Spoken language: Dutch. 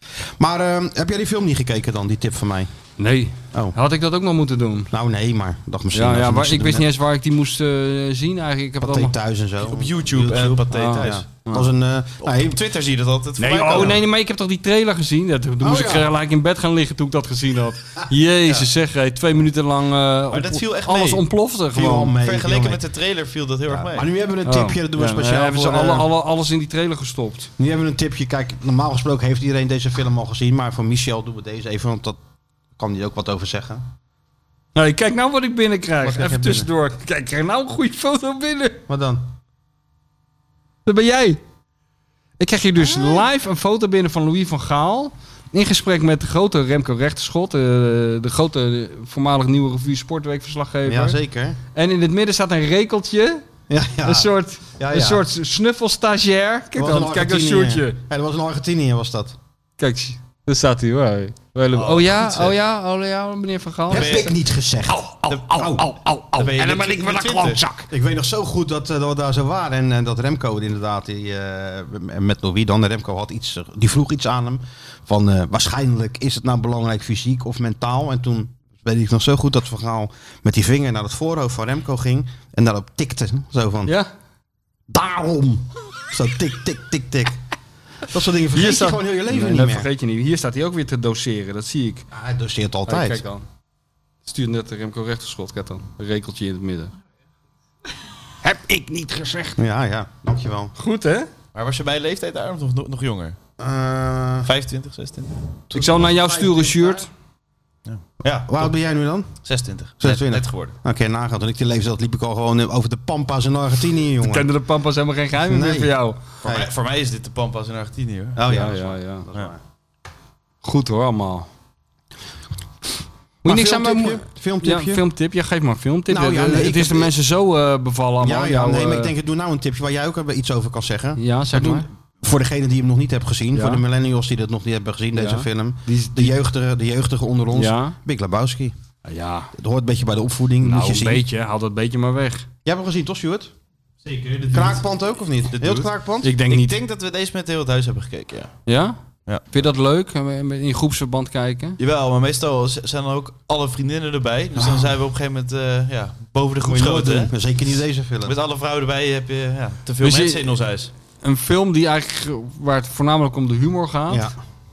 Maar ehm, heb jij die film niet gekeken dan, die tip van mij? Nee. Oh. Had ik dat ook nog moeten doen? Nou nee, maar dacht misschien. Ja, als ja je maar niks ik te wist doen niet eens waar ik die moest eh, zien eigenlijk. Ik heb het hebt. Pathé allemaal... thuis en zo. Op YouTube, en Pathé Ah, thuis. Ja. Dat was een... eh, nou, Op hey, Twitter zie je dat altijd Nee, voorbij oh komen. nee, nee, maar ik heb toch die trailer gezien? Ja, toen toen moest ik eh, gelijk in bed gaan liggen toen ik dat gezien had. Jezus, zeg hey, twee minuten lang. eh, ontplo- dat viel echt alles mee. ontplofte gewoon. mee, Vergeleken viel met de trailer viel dat heel erg mee. maar nu hebben we een tipje, dat doen we Oh. Ja, speciaal hebben ze voor, alle, eh, alle, alles in die trailer gestopt. Nu hebben we een tipje. Kijk, normaal gesproken heeft iedereen deze film al gezien. Maar voor Michel doen we deze even, want dat kan hij ook wat over zeggen. Nee, kijk nou wat ik binnenkrijg. Wat krijg je Even tussendoor. Kijk, ik krijg nou een goede foto binnen. Wat dan? Dat ben jij. Ik krijg hier dus Ah. live een foto binnen van Louis van Gaal. In gesprek met de grote Remco Rechterschot. eh, de grote eh, voormalig nieuwe revue Sportweekverslaggever. Ja, zeker. en in het midden staat een rekeltje. Ja, ja. Een soort, Ja, ja. een soort snuffelstagiair. Dat Kijk was dan, een eh. kijk dat Argentinië. shirtje. Ja, dat was een Argentinië, was dat. Kijk, daar staat hij. Wow. Oh, ja, goed, zeg. oh ja, oh ja, meneer Van Gaal. Heb ik niet gezegd. Au, au, au, au. En dan ben ik weer een klootzak. Ik weet nog zo goed dat, eh, dat we daar zo waren. En, eh, dat Remco inderdaad, die, eh, met Louis dan, Remco had iets, eh, die vroeg iets aan hem. Van eh, waarschijnlijk is het nou belangrijk fysiek of mentaal. En toen weet ik nog zo goed dat verhaal met die vinger naar het voorhoofd van Remco ging. En daarop tikte. Zo van, Ja, daarom. Zo tik, tik, tik, tik. Dat soort dingen vergeet je gewoon heel je leven Nee, niet dat meer. vergeet je niet. Hier staat hij ook weer te doseren, dat zie ik. Ja, hij doseert Kijk, altijd. kijk dan. Stuur net de Remco Rechterschot. Kijk dan, een rekeltje in het midden. Heb ik niet gezegd. ja, ja, dankjewel. Goed, hè? Maar was je bij leeftijd daar of nog, nog, nog jonger? Eh 25, 26? Ik zal naar jou sturen, shirt. Ja, hoe oud ben jij nu dan? 26. 26. Net, net geworden. Oké, nagaan. Toen ik die leeftijd had, liep ik al gewoon over de Pampas in Argentinië, jongen. Kende de pampa's helemaal geen geheimen Nee. meer voor jou. Voor, mij, voor mij is dit de Pampas in Argentinië hoor. Oh ja, Ja, dat is waar. ja, ja. Dat is waar. Goed hoor, allemaal. Moet Maar je niks aan mijn filmtipje? moe- Ja, Filmtipje? een filmtip. Ja, geef maar een filmtip. Nou ja, Het- nee, het ik is heb- de mensen zo eh, bevallen allemaal. Ja, ja, jouw, nee, maar ik eh, denk, doe nou een tipje waar jij ook even iets over kan zeggen. Ja, zeg Doe- maar. Voor degene die hem nog niet hebben gezien, Ja. voor de millennials die dat nog niet hebben gezien, deze Ja. film. Die, De jeugdige, de jeugdige onder ons, Ja. Big Lebowski. Ja. Het hoort een beetje bij de opvoeding. Nou, moet je een zien. beetje. Haal dat beetje maar weg. Jij hebt hem gezien, toch, Stuart? Zeker. Kraakpand ook, of niet? De Heel het dude. kraakpand? Ik denk ik niet. denk dat we deze met heel het huis hebben gekeken, ja. Ja? Ja. Vind je dat leuk? Eh, In groepsverband kijken? Jawel, maar meestal z- zijn er ook alle vriendinnen erbij. Dus dan zijn we op een gegeven moment eh, ja, boven de Ah. Moet je nooit groepsgrootte. doen. Zeker niet deze film. Met alle vrouwen erbij heb je ja, te veel Dus je- mensen in ons huis. Een film die eigenlijk, waar het voornamelijk om de humor gaat. Ja.